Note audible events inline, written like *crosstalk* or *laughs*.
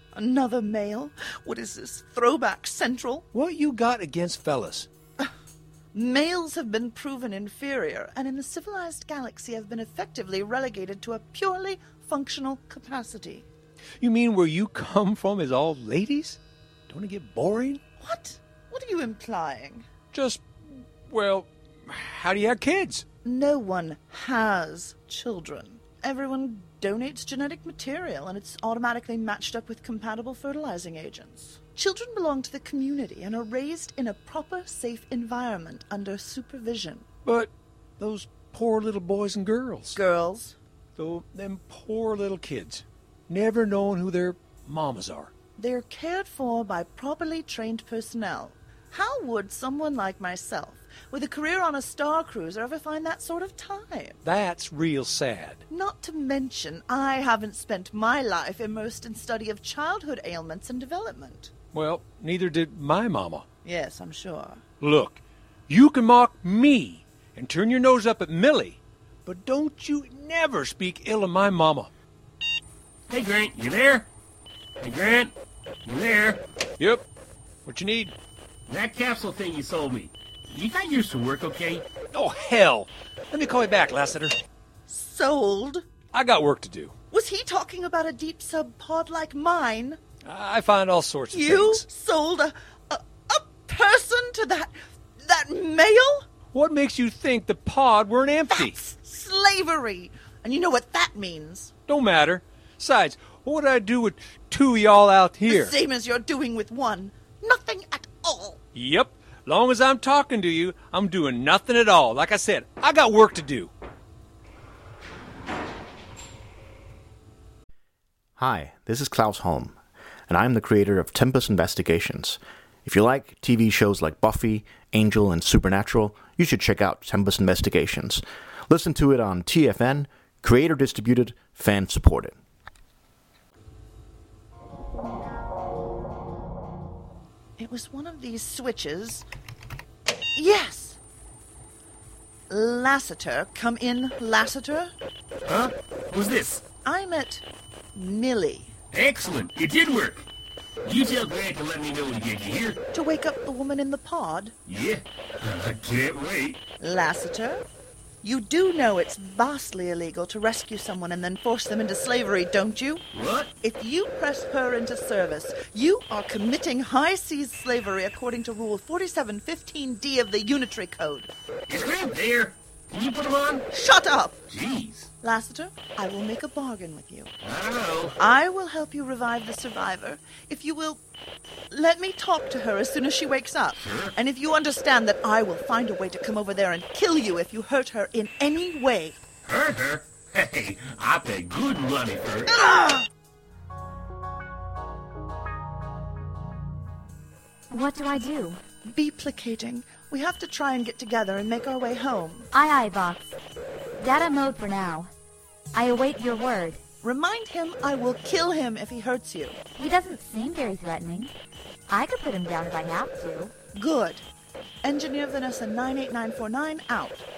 Another male? What is this? Throwback Central? What you got against fellas? Males have been proven inferior, and in the civilized galaxy have been effectively relegated to a purely functional capacity. You mean where you *laughs* come from is all ladies? Don't it get boring? What? What are you implying? Just, well, how do you have kids? No one has children. Everyone donates genetic material and it's automatically matched up with compatible fertilizing agents. Children belong to the community and are raised in a proper, safe environment under supervision. But those poor little boys and girls. Girls, Though them poor little kids, never knowing who their mamas are. they're cared for by properly trained personnel. How would someone like myself, with a career on a star cruiser, ever find that sort of time? That's real sad. Not to mention, I haven't spent my life immersed in study of childhood ailments and development. Well, neither did my mama. Yes, I'm sure. Look, you can mock me and turn your nose up at Millie, but don't you never speak ill of my mama. Hey, Grant, you there? Hey, Grant, you there? Yep. What you need? That capsule thing you sold me. You got yours to work, okay? Oh, hell. Let me call you back, Lassiter. Sold? I got work to do. Was he talking about a deep sub pod like mine? I find all sorts of You things. sold a, a, a person to that that male? What makes you think the pod weren't *laughs* empty? That's slavery. And you know what that means. Don't matter. Besides, what would I do with two of y'all out here? The same as you're doing with one. Nothing at all. Yep. Long as I'm talking to you, I'm doing nothing at all. Like I said, I got work to do. Hi, this is Klaus Holm, and I'm the creator of Tempest Investigations. If you like TV shows like Buffy, Angel, and Supernatural, you should check out Tempest Investigations. Listen to it on TFN, creator distributed, fan supported. It was one of these switches. Yes. Lassiter, come in, Lassiter. Huh? Who's this? I met Millie Excellent. It did work. You tell Grant to let me know when you get here. to wake up the woman in the pod. Yeah. *laughs* I can't wait. Lassiter, you do know it's vastly illegal to rescue someone and then force them into slavery, don't you? What? If you press her into service, you are committing high seas slavery according to Rule 4715D of the Unitary Code. Is Grant there? Can you put him on? Shut up! Jeez. Lassiter, I will make a bargain with you. I don't know. I will help you revive the survivor if you will let me talk to her as soon as she wakes up. And if you understand that I will find a way to come over there and kill you if you hurt her in any way. Hurt her? Hey, I pay good money for it. What do I do? Beplicating. We have to try and get together and make our way home. Aye aye, Box. Data mode for now. I await your word. Remind him I will kill him if he hurts you. He doesn't seem very threatening. I could put him down if I have to. Good. Engineer Vanessa 98949 out.